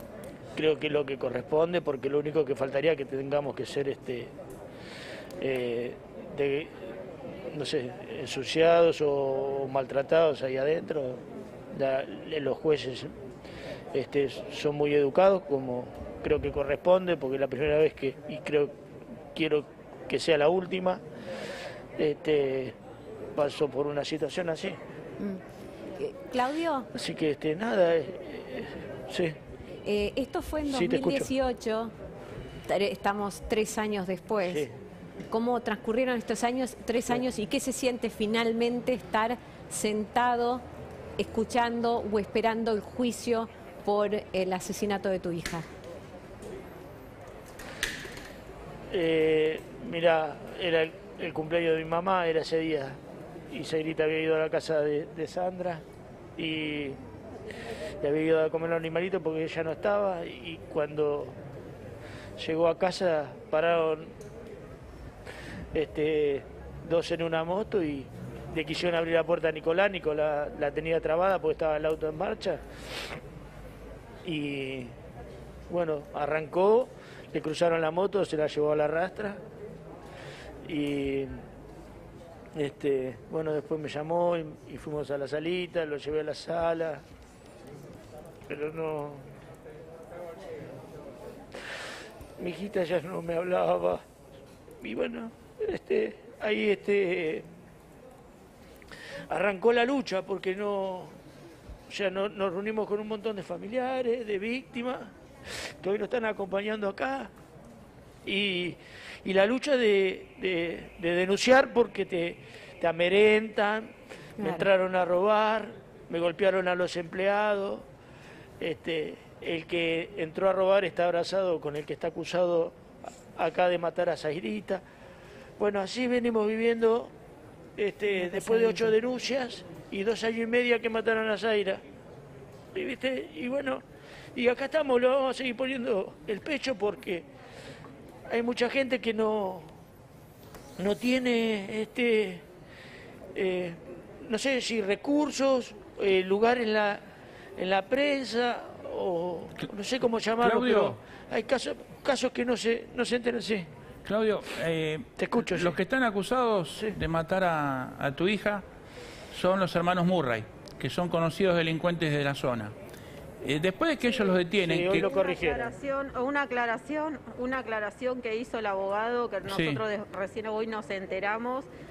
creo que es lo que corresponde, porque lo único que faltaría que tengamos que ser este eh, no sé, ensuciados o maltratados ahí adentro. los jueces este, son muy educados, como creo que corresponde, porque es la primera vez que, y creo quiero que sea la última, este, paso por una situación así. Mm. Eh, Claudio. Así que este, nada, eh, sí. Eh, esto fue en 2018, estamos tres años después. ¿Cómo transcurrieron estos años, tres años, y qué se siente finalmente estar sentado, escuchando o esperando el juicio por el asesinato de tu hija? Eh, mira, era el, cumpleaños de mi mamá, era ese día, y Segrita había ido a la casa de, de Sandra, y le había ido a comer los animalitos porque ella no estaba y cuando llegó a casa pararon este, dos en una moto y le quisieron abrir la puerta a Nicolás, Nicolás la tenía trabada porque estaba el auto en marcha. Y bueno, arrancó, le cruzaron la moto, se la llevó a la rastra. Y este, bueno, después me llamó y fuimos a la salita, lo llevé a la sala, pero no... Mi hijita ya no me hablaba. Y bueno, este, ahí este, arrancó la lucha porque no, ya no, nos reunimos con un montón de familiares, de víctimas, que hoy nos están acompañando acá. Y, la lucha de, denunciar porque te, te amerentan, me entraron a robar, me golpearon a los empleados. Este, el que entró a robar está abrazado con el que está acusado acá de matar a Zairita. Bueno, así venimos viviendo este, después de ocho denuncias y dos años y medio que mataron a Zaira. ¿Y, ¿viste? y bueno, y acá estamos, lo vamos a seguir poniendo el pecho porque hay mucha gente que no, no tiene este eh, no sé si recursos, eh, lugar en la, en la prensa, o no sé cómo llamarlo, pero hay casos, casos que no se, no se enteran, sí. Claudio, eh, te escucho. Los que están acusados de matar a, tu hija son los hermanos Murray, que son conocidos delincuentes de la zona. después de que ellos los detienen, que... una, aclaración, una aclaración, una aclaración que hizo el abogado que nosotros recién hoy nos enteramos